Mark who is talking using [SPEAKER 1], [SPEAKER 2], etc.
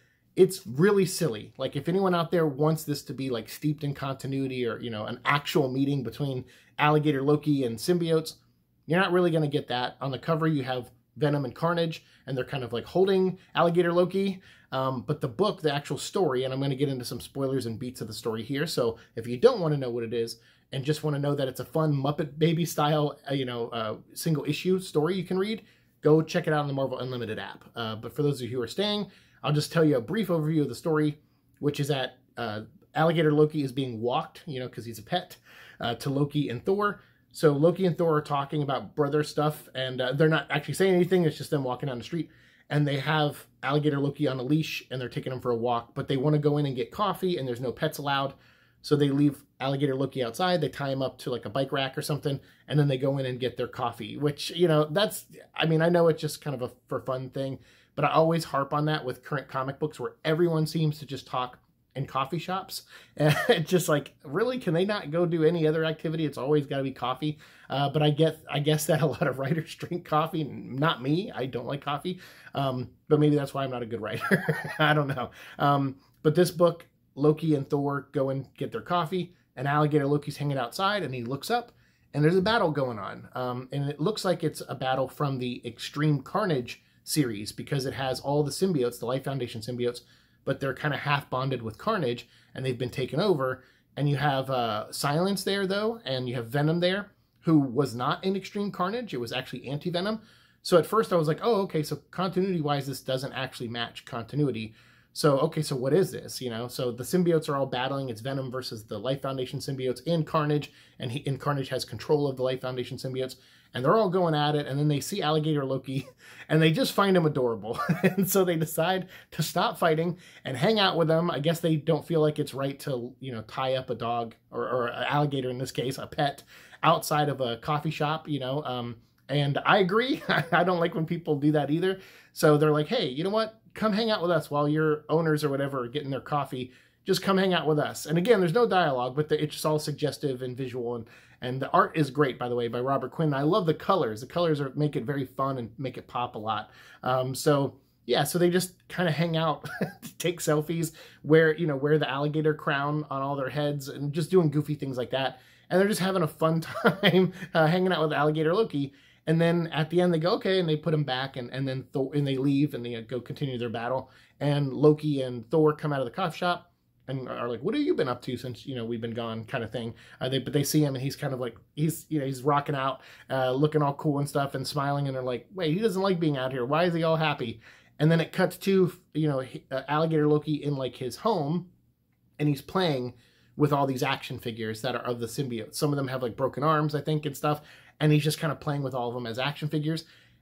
[SPEAKER 1] it's really silly. Like if anyone out there wants this to be like steeped in continuity or, you know, an actual meeting between Alligator Loki and symbiotes, you're not really going to get that. On the cover, you have Venom and Carnage, and they're kind of like holding Alligator Loki. Um, but the book, the actual story, and I'm going to get into some spoilers and beats of the story here. So if you don't want to know what it is and just want to know that it's a fun Muppet Baby style, uh, you know, uh, single issue story you can read, go check it out on the Marvel Unlimited app. Uh, but for those of you who are staying, I'll just tell you a brief overview of the story, which is that uh, Alligator Loki is being walked, you know, because he's a pet, uh, to Loki and Thor. So Loki and Thor are talking about brother stuff, and uh, they're not actually saying anything. It's just them walking down the street, and they have Alligator Loki on a leash, and they're taking him for a walk. But they want to go in and get coffee, and there's no pets allowed. So they leave Alligator Loki outside. They tie him up to like a bike rack or something, and then they go in and get their coffee. Which you know, that's I mean, I know it's just kind of a for fun thing, but I always harp on that with current comic books where everyone seems to just talk in coffee shops. And it's just like, really, can they not go do any other activity? It's always got to be coffee. Uh, but I get, I guess that a lot of writers drink coffee. Not me. I don't like coffee. Um, but maybe that's why I'm not a good writer. I don't know. Um, but this book, Loki and Thor go and get their coffee, and Alligator Loki's hanging outside, and he looks up, and there's a battle going on. Um, and it looks like it's a battle from the Extreme Carnage series because it has all the symbiotes, the Life Foundation symbiotes, but they're kind of half bonded with Carnage and they've been taken over. And you have uh, Silence there, though, and you have Venom there, who was not in Extreme Carnage. It was actually Anti Venom. So at first I was like, oh, okay, so continuity wise, this doesn't actually match continuity. So, okay, so what is this? You know, so the symbiotes are all battling. It's Venom versus the Life Foundation symbiotes in Carnage, and he, and Carnage has control of the Life Foundation symbiotes and they're all going at it and then they see alligator loki and they just find him adorable. And so they decide to stop fighting and hang out with them. I guess they don't feel like it's right to you know tie up a dog or, or an alligator in this case a pet outside of a coffee shop you know? Um, and i agree. I don't like when people do that either. So they're like hey you know what come hang out with us while your owners or whatever are getting their coffee just come hang out with us. And again, there's no dialogue, but the, it's just all suggestive and visual. And, and the art is great, by the way, by Robert Quinn. I love the colors. The colors are, make it very fun and make it pop a lot. Um, so yeah, so they just kind of hang out, take selfies, wear you know wear the alligator crown on all their heads, and just doing goofy things like that. And they're just having a fun time uh, hanging out with alligator Loki. And then at the end they go okay, and they put him back, and and then Thor, and they leave and they go continue their battle. And Loki and Thor come out of the coffee shop and are like, "What have you been up to since you know we've been gone?" Kind of thing. Uh, they but they see him and he's kind of like he's you know he's rocking out, uh, looking all cool and stuff, and smiling. And they're like, "Wait, he doesn't like being out here. Why is he all happy?" And then it cuts to you know uh, alligator Loki in like his home, and he's playing with all these action figures that are of the symbiote. Some of them have like broken arms, I think, and stuff. And he's just kind of playing with all of them as action figures,